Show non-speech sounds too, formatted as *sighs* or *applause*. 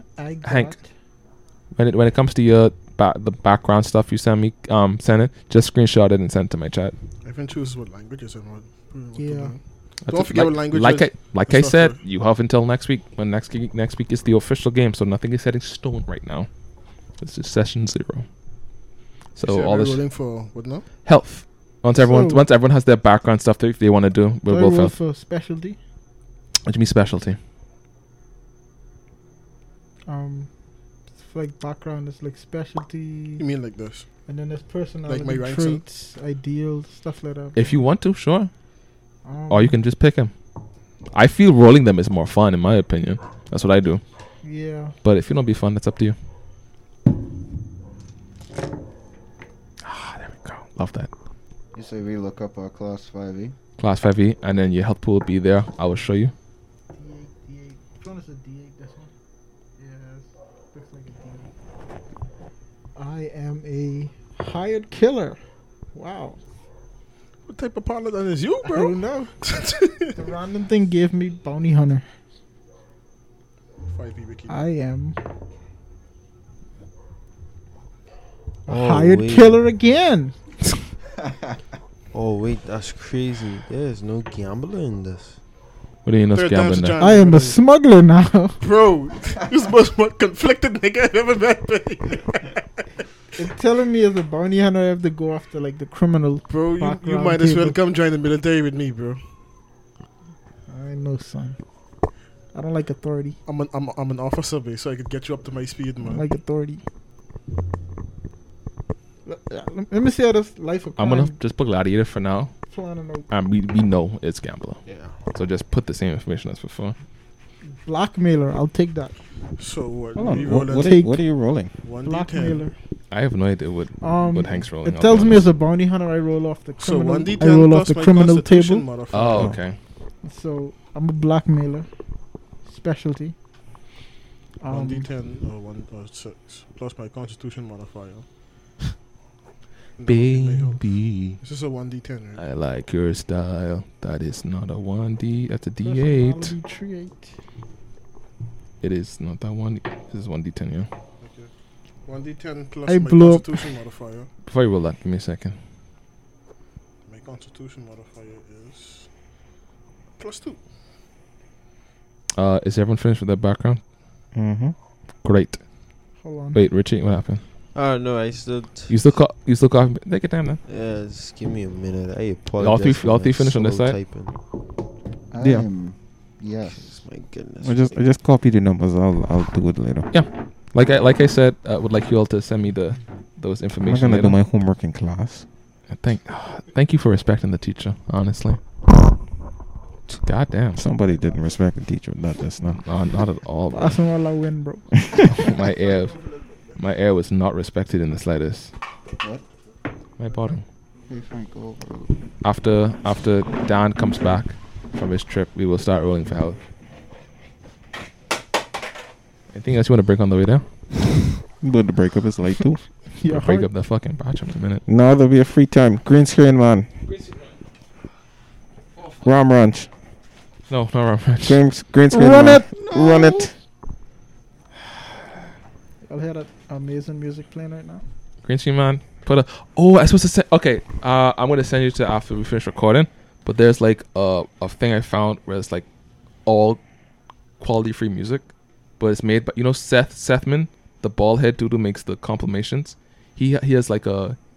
I got Hank. when it when it comes to your ba- the background stuff you send me, um, send it. Just screenshot it and send it to my chat. I can choose what languages and what. what to Yeah. learn. That's Don't it. forget like, what language Like is- I like the I said, software. you have until next week. When next ge- next week is the official game, so nothing is set in stone right now. This is session zero. You So said all we're this rolling for what now? health. Once everyone So- once everyone has their background stuff they, they want to do, Do we'll I roll roll for health. for specialty. Which means specialty. Um, it's like background is like specialty, You mean like this? and then there's personality rank, so- traits, ideals, stuff like that. If you want to, sure. Um, Or you can just pick him. I feel rolling them is more fun in my opinion. That's what I do. Yeah. But if you don't be fun, that's up to you. Ah, there we go. Love that. You say we look up our class E? 5e. Class 5e, and then your health pool will be there. I will show you. D8, D8. Which one is a D8? This one? Yeah, it looks like a D8. I am a hired killer. Wow. What type of paladin is you, I bro? *laughs* don't know. the random thing gave me bounty hunter. Five E Wiki. I am a Oh, hired wait. killer again. Oh wait, that's crazy. There's no gambler in this. What do you know? Third Scam time's a in there? charm, I am bro. a smuggler now. *laughs* bro. *laughs* This most most conflicted nigga I've ever met, *laughs* man. It's telling me as a bounty hunter I have to go after like the criminal. bro. You, you Background might as well people. come join the military with me, bro. I know, son. I don't like authority. I'm an I'm, I'm an officer, babe, so I could get you up to my speed, man. like authority. Let, let me see how this life of I'm crime gonna just put gladiator for now. planning out. Um, we, we know it's gambler, Yeah. so just put the same information as before. Blackmailer, I'll take that. so what? Hold we on. roll What, a what, it- are, Take- what are you rolling? one D10. Blackmailer. I have no idea what Um, what Hank's rolling. it I'll tells be me as honest. a bounty hunter, I roll off the So criminal. one D10 I roll off plus the my criminal constitution, table. motherfucker. Oh, okay. So I'm a blackmailer. Specialty. One Um, oh, *laughs* D10 or one or six plus my constitution modifier. baby. This is a 1d10, right? I like your style. That is not a 1D. That's a Personality D8. trait. It is not that one. This is 1D10, yeah. 1d10 plus I my blew up. constitution modifier. Before you roll that, give me a second. My constitution modifier is plus 2. Uh, is everyone finished with their background? Mm-hmm. Great. Hold on. Wait, Richie, what happened? Oh no, I still. You still caught. You still caught. Take your time, man. Yeah, just give me a minute. I apologize. Y'all three- for y'all my three finish on this slow side? Typing. Yeah. I'm- Yes. Jesus, my goodness. I just I just copy the numbers. I'll I'll do it later. Like I like I said, I would like you all to send me the those I'm not information. gonna do later. my homework in class. Thank, *sighs* thank you for respecting the teacher. Honestly, goddamn, Somebody didn't respect the teacher. Not this now. *laughs* no, *laughs* not at all. bro. That's all I win, bro. my air, my air was not respected in the slightest. What? My bottom. Hey, Frank, go over. After after Dan comes back from his trip, we will start rolling for health. Anything else you want to break on the way there? But the breakup is late too. *laughs* Yeah, break up the fucking batch in a minute. No, there'll be a free time. Green screen man. Ram ranch. No, no, wrong. Green, green screen Run man. it! Run it. I'll hear that amazing music playing right now. Green screen man, put a. Oh, I supposed to send. Okay, uh, I'm gonna send you to after we finish recording. But there's like a a thing I found where it's like all quality free music, but it's made by you know Seth Sethman, the bald head dude who makes the compilations. He he has like a